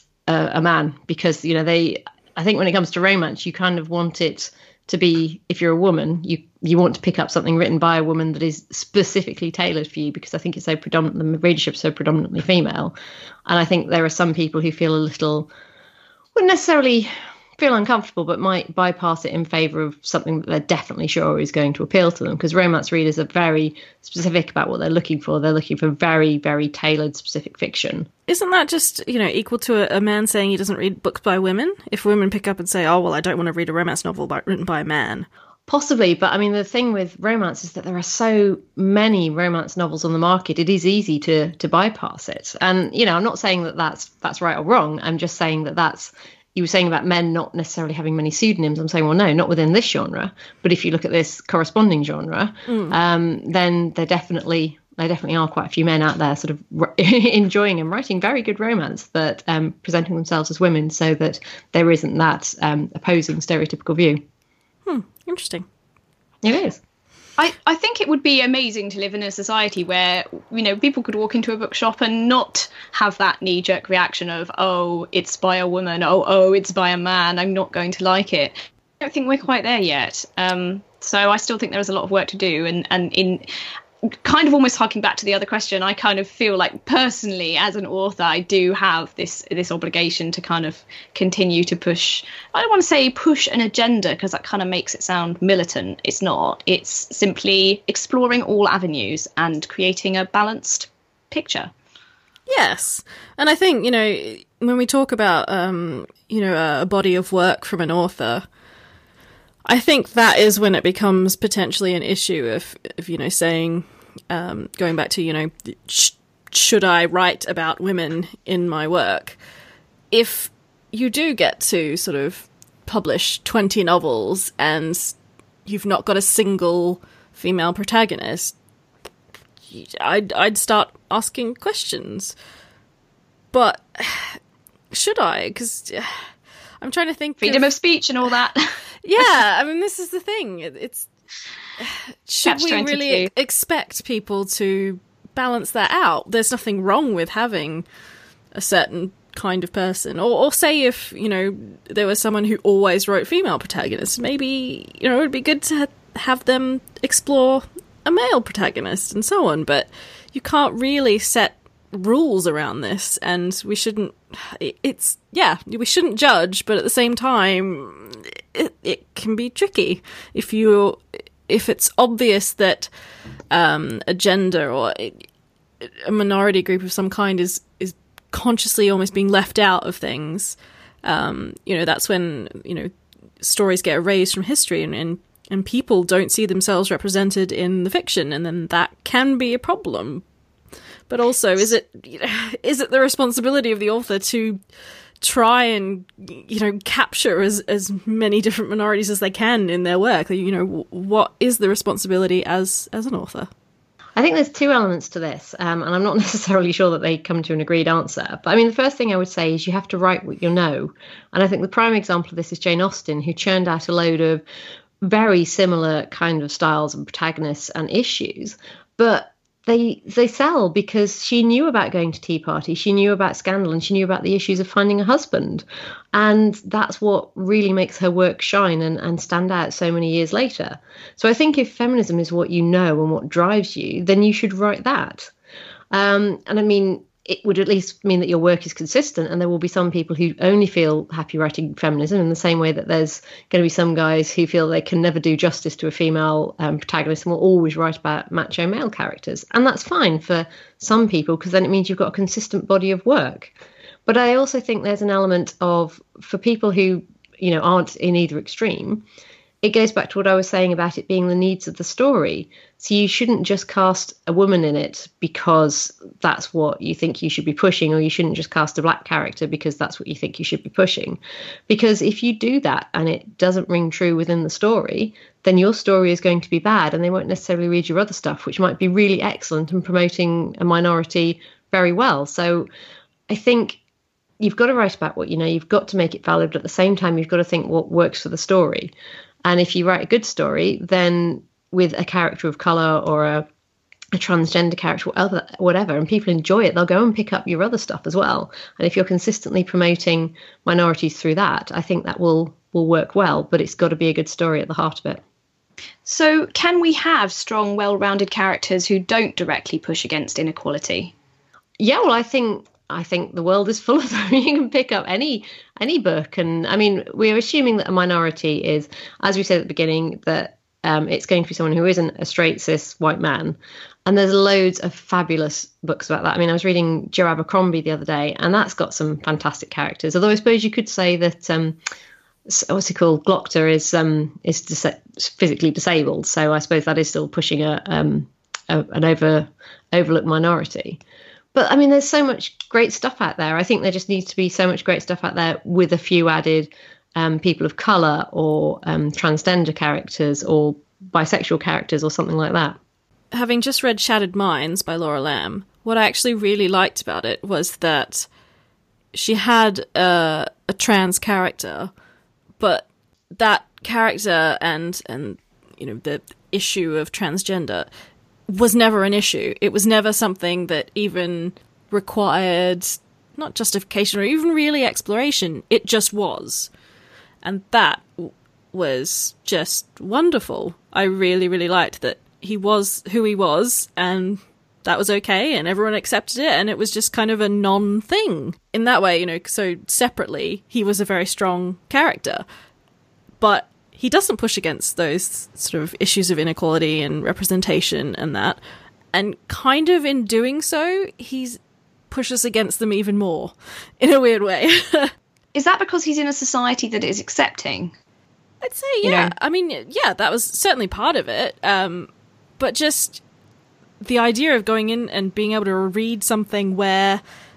a, a man because you know they. I think when it comes to romance, you kind of want it to be if you're a woman you you want to pick up something written by a woman that is specifically tailored for you because i think it's so predominant the readership so predominantly female and i think there are some people who feel a little wouldn't necessarily feel uncomfortable but might bypass it in favor of something that they're definitely sure is going to appeal to them. Because romance readers are very specific about what they're looking for. They're looking for very very tailored specific fiction. Isn't that just you know equal to a, a man saying he doesn't read books by women? If women pick up and say oh well i don't want to read a romance novel by, written by a man. Possibly, but I mean, the thing with romance is that there are so many romance novels on the market. It is easy to to bypass it, and you know, I'm not saying that that's that's right or wrong. I'm just saying that that's you were saying about men not necessarily having many pseudonyms. I'm saying, well, no, not within this genre. But if you look at this corresponding genre, mm. um, then there definitely there definitely are quite a few men out there sort of enjoying and writing very good romance that um, presenting themselves as women, so that there isn't that um, opposing stereotypical view. Hmm, interesting. It is. I, I think it would be amazing to live in a society where you know people could walk into a bookshop and not have that knee jerk reaction of oh it's by a woman oh oh it's by a man I'm not going to like it. I don't think we're quite there yet. Um, So I still think there is a lot of work to do, and and in kind of almost harking back to the other question, I kind of feel like personally, as an author, I do have this this obligation to kind of continue to push. I don't want to say push an agenda because that kind of makes it sound militant. It's not. It's simply exploring all avenues and creating a balanced picture. Yes, and I think you know when we talk about um, you know a body of work from an author. I think that is when it becomes potentially an issue of, of you know, saying, um, going back to, you know, sh- should I write about women in my work? If you do get to sort of publish 20 novels and you've not got a single female protagonist, I'd, I'd start asking questions. But should I? Because I'm trying to think. Freedom of, of speech and all that. yeah, I mean, this is the thing. It's should Catch we 22. really expect people to balance that out? There's nothing wrong with having a certain kind of person, or, or say if you know there was someone who always wrote female protagonists, maybe you know it would be good to have them explore a male protagonist and so on. But you can't really set rules around this, and we shouldn't. It's yeah, we shouldn't judge, but at the same time, it, it can be tricky if you if it's obvious that um, a gender or a minority group of some kind is is consciously almost being left out of things. Um, you know, that's when you know stories get erased from history and, and and people don't see themselves represented in the fiction, and then that can be a problem. But also, is it is it the responsibility of the author to try and you know capture as as many different minorities as they can in their work you know what is the responsibility as as an author I think there's two elements to this, um, and I'm not necessarily sure that they come to an agreed answer. But I mean, the first thing I would say is you have to write what you know. And I think the prime example of this is Jane Austen, who churned out a load of very similar kind of styles and protagonists and issues. But they they sell because she knew about going to tea party she knew about scandal and she knew about the issues of finding a husband. And that's what really makes her work shine and, and stand out so many years later. So i think if feminism is what you know and what drives you then you should write that. Um, and i mean it would at least mean that your work is consistent and there will be some people who only feel happy writing feminism in the same way that there's going to be some guys who feel they can never do justice to a female um, protagonist and will always write about macho male characters. And that's fine for some people because then it means you've got a consistent body of work. But i also think there's an element of for people who you know aren't in either extreme it goes back to what I was saying about it being the needs of the story. So you shouldn't just cast a woman in it because that's what you think you should be pushing, or you shouldn't just cast a black character because that's what you think you should be pushing. Because if you do that and it doesn't ring true within the story, then your story is going to be bad and they won't necessarily read your other stuff, which might be really excellent and promoting a minority very well. So I think you've got to write about what you know, you've got to make it valid, but at the same time, you've got to think what works for the story. And if you write a good story, then with a character of color or a, a transgender character, whatever, whatever, and people enjoy it, they'll go and pick up your other stuff as well. And if you're consistently promoting minorities through that, I think that will will work well. But it's got to be a good story at the heart of it. So, can we have strong, well-rounded characters who don't directly push against inequality? Yeah, well, I think I think the world is full of them. you can pick up any any book, and I mean, we're assuming that a minority is, as we said at the beginning, that um, it's going to be someone who isn't a straight cis white man. And there's loads of fabulous books about that. I mean, I was reading Joe Abercrombie the other day, and that's got some fantastic characters. Although I suppose you could say that um, what's he called, Glokta is um, is dis- physically disabled. So I suppose that is still pushing a, um, a an over overlooked minority. But I mean, there's so much great stuff out there. I think there just needs to be so much great stuff out there with a few added um, people of color or um, transgender characters or bisexual characters or something like that. Having just read Shattered Minds by Laura Lam, what I actually really liked about it was that she had a, a trans character, but that character and and you know the issue of transgender was never an issue. It was never something that even required not justification or even really exploration. It just was. And that was just wonderful. I really, really liked that he was who he was and that was okay and everyone accepted it and it was just kind of a non thing. In that way, you know, so separately, he was a very strong character. But he doesn't push against those sort of issues of inequality and representation and that. And kind of in doing so, he's pushes against them even more in a weird way. is that because he's in a society that is accepting? I'd say, yeah. You know? I mean, yeah, that was certainly part of it. Um, but just the idea of going in and being able to read something where